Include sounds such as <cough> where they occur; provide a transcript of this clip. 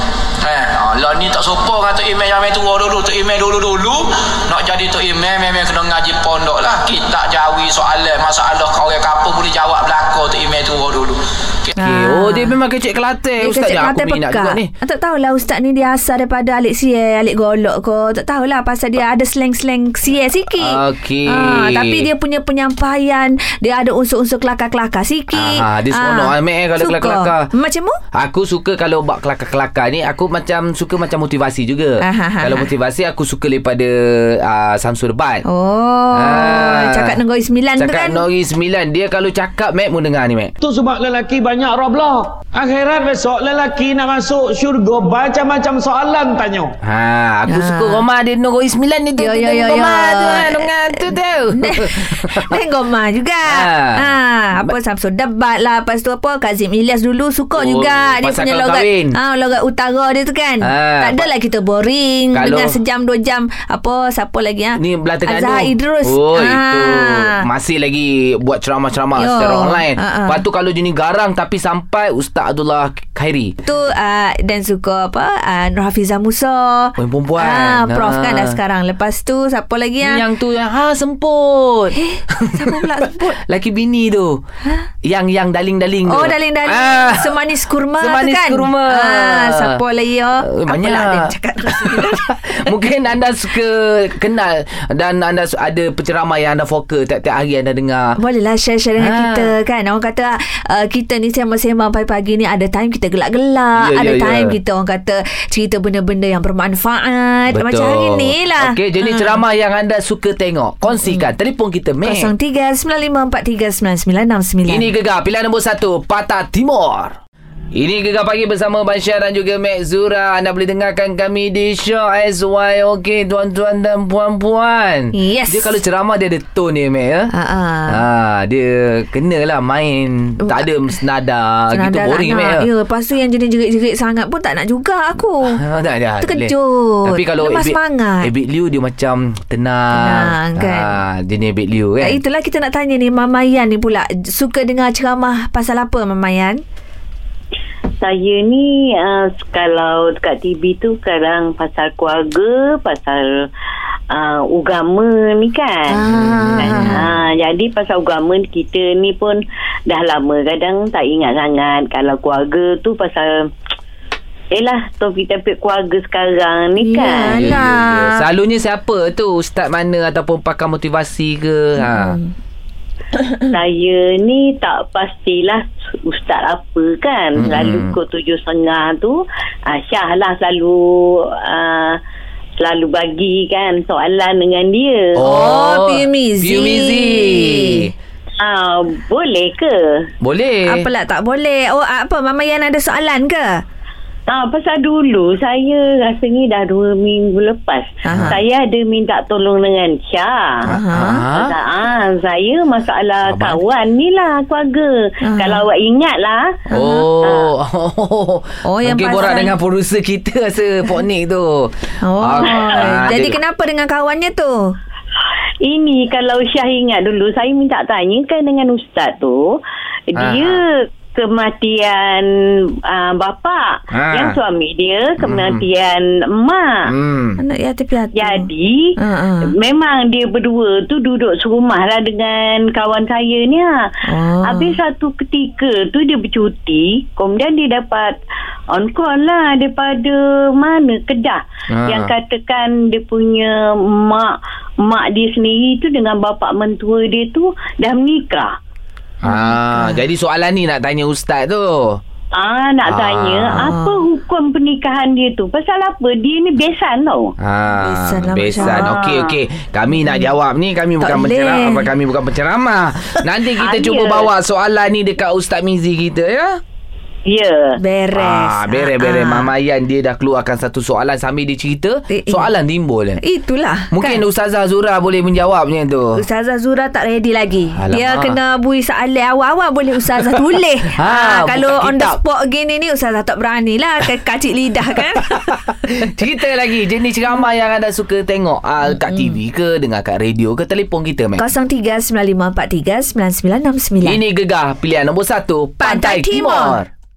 Eh, ah, lah ni tak serupa dengan Tok Imam yang main tua dulu. Tok Imam dulu-dulu nak jadi Tok Imam memang kena ngaji pondok lah. Kita jawi soalan masalah kau orang kapur boleh jawab belakang Tok Imam tua dulu. Okay. Okay. Ah. Oh dia memang kecek Kelantan kecek Ustaz yang aku Kelantan minat juga ni. Ah, Tak tahulah Ustaz ni dia asal daripada Alik Sia, Alik Golok ke. Tak tahulah pasal dia ada slang-slang Sia sikit. Okey. Ah, tapi dia punya penyampaian, dia ada unsur-unsur kelakar-kelakar sikit. Ah, dia seronok ah, Mek, eh, kalau Suka. kelakar-kelakar. Macam mu? Aku suka kalau bak kelakar-kelakar ni Aku macam suka macam motivasi juga Ah, ha, ha, Kalau ha. motivasi aku suka daripada uh, Samsul Bat Oh, cakap Negeri Sembilan tu Ah, Cakap kan. Negeri Sembilan Dia kalau cakap Mac mu dengar ni Mac Tu sebab lelaki banyak roblok. Akhirat besok lelaki nak masuk syurga macam-macam soalan tanya. Ha, aku ha. Ah. suka Goma dia Negeri Sembilan ni tu. Ya, tu, ya, tu, ya, Goma ya. tu ha, dengar tu <laughs> tu. Dan Goma juga Ah. ha. Apa Samsul Debat lah Lepas tu apa Kazim Ilyas dulu Suka oh, Oh, juga Dia pasal punya kalau logat kahwin. ha, Logat utara dia tu kan Ah. Tak adalah kita boring Kalau- kalau, Dengan sejam dua jam Apa Siapa lagi ha? Ni belah Terengganu. Azhar Idrus Oh, Ah. itu. Masih lagi buat ceramah-ceramah Yo. secara online. Ah, ah. Lepas tu kalau jenis garang tapi sampai Ustaz Abdullah Khairi. Tu uh, Dan suka apa uh, Nur Hafizah Musa Oh, yang perempuan. ah, Prof Ah. kan dah sekarang Lepas tu Siapa lagi Yang, yang, yang tu yang ha semput. Eh, siapa pula sebut? Laki bini tu. Ha? Yang yang daling-daling tu. <laughs> Oh daling-daling Ah. Semanis kurma Semanis tu kan kurma. ah, Siapa lagi oh? Eh, Apa banyak. lah dia cakap <laughs> Mungkin anda suka kenal dan anda su- ada penceramah yang anda fokus tiap-tiap hari anda dengar. Bolehlah share-share dengan Ah. ha. kita kan Orang kata uh, Kita ni sembang-sembang pagi-pagi ni Ada time kita gelak-gelak Ya, yeah, Ada ya, ya. yeah, time yeah. kita orang kata Cerita benda-benda yang bermanfaat Betul. Macam hari ni lah Hmm. Okey, jenis ceramah ya. yang anda suka tengok. Kongsikan. Telefon kita, Mek. 03-9543-9969 Ini Gegar, pilihan nombor satu, Patah Timur. Ini Gegar Pagi bersama Bansyah dan juga Mek Zura. Anda boleh dengarkan kami di Show SY. Okey, tuan-tuan dan puan-puan. Yes. Dia kalau ceramah, dia ada tone dia, Mek. Ya? Ah, ah. Oh, Ha, dia kenalah main. Tak ada senada. gitu, Senada boring, tak Mek. nak. Ya? Ya, lepas tu yang jenis jerit-jerit sangat pun tak nak juga aku. Ha, <laughs> tak ada. Terkejut. Tapi kalau Lemas semangat. Ebit Liu dia macam tenang. Tenang, kan? Ha, jenis Ebit Liu kan. Eh, Itulah kita nak tanya ni Mama Yan ni pula Suka dengar ceramah pasal apa Mama Yan? Saya ni uh, kalau dekat TV tu sekarang pasal keluarga, pasal uh, agama ni kan. Ah. Ah, jadi pasal agama kita ni pun dah lama kadang tak ingat sangat kalau keluarga tu pasal Yelah topik topik keluarga sekarang ni kan. Yalah. Ya, ya, Hmm. ya. Selalunya siapa tu Ustaz mana Ataupun pakar motivasi ke ha. <laughs> saya ni tak pastilah ustaz apa kan. Mm-mm. Hmm. Lalu pukul tujuh setengah tu ah, Syah lah selalu ah, selalu bagi kan soalan dengan dia. Oh, Piumizi. Piumizi. Ah, boleh ke? Boleh. Apa lah tak boleh. Oh, apa Mama Yan ada soalan ke? Ah, pasal dulu saya rasanya dah dua minggu lepas. Aha. Saya ada minta tolong dengan Syah. Ha? Ha? Ah, saya masalah Abang. kawan ni lah keluarga. Ah. Kalau awak ingat lah. <laughs> Oh. Oh, yang Mungkin pasal- borak dengan producer kita rasa Poknik tu. Oh, Ah, jadi dia- kenapa dengan kawannya tu? Ini kalau Syah ingat dulu saya minta tanyakan dengan ustaz tu Ah, dia kematian uh, bapa Ah. yang suami dia kematian emak. Hmm. Anak yatim piatu. Jadi Ah, ah. memang dia berdua tu duduk serumah lah dengan kawan saya ni. ah. Ah. Habis satu ketika tu dia bercuti, kemudian dia dapat on call lah daripada mana Kedah. Ah. Yang katakan dia punya mak mak dia sendiri tu dengan bapa mentua dia tu dah menikah. Ah, jadi soalan ni nak tanya ustaz tu. Ah nak Ah. tanya apa hukum pernikahan dia tu? Pasal apa? Dia ni besan tau. Ha, Besan lah, Mak besan. Syah. Okey okey. Kami nak jawab ni kami Tak bukan boleh. penceramah apa kami bukan penceramah. <laughs> Nanti kita Ah, cuba ya. bawa soalan ni dekat Ustaz Mizi kita ya. Ya. Yeah. Beres. Ah, beres-beres Ah, ah. Mama Yan dia dah keluarkan satu soalan sambil dia cerita, Eh, eh. soalan timbul. Eh. Itulah. Mungkin kan? Ustazah Zura boleh menjawabnya <laughs> tu. Ustazah Zura tak ready lagi. Alamak. Dia kena bui soalan awal-awal boleh Ustazah tulis. <laughs> ha, Ha, kalau buka on the kitab. spot gini ni Ustazah tak berani lah. K- kacik lidah kan. <laughs> <laughs> Cerita lagi jenis ceramah yang anda suka tengok ah, kat TV ke dengar kat radio ke telefon kita meh. 0395439969. Ini gegar pilihan nombor satu Pantai Pantai, Timur. Timur.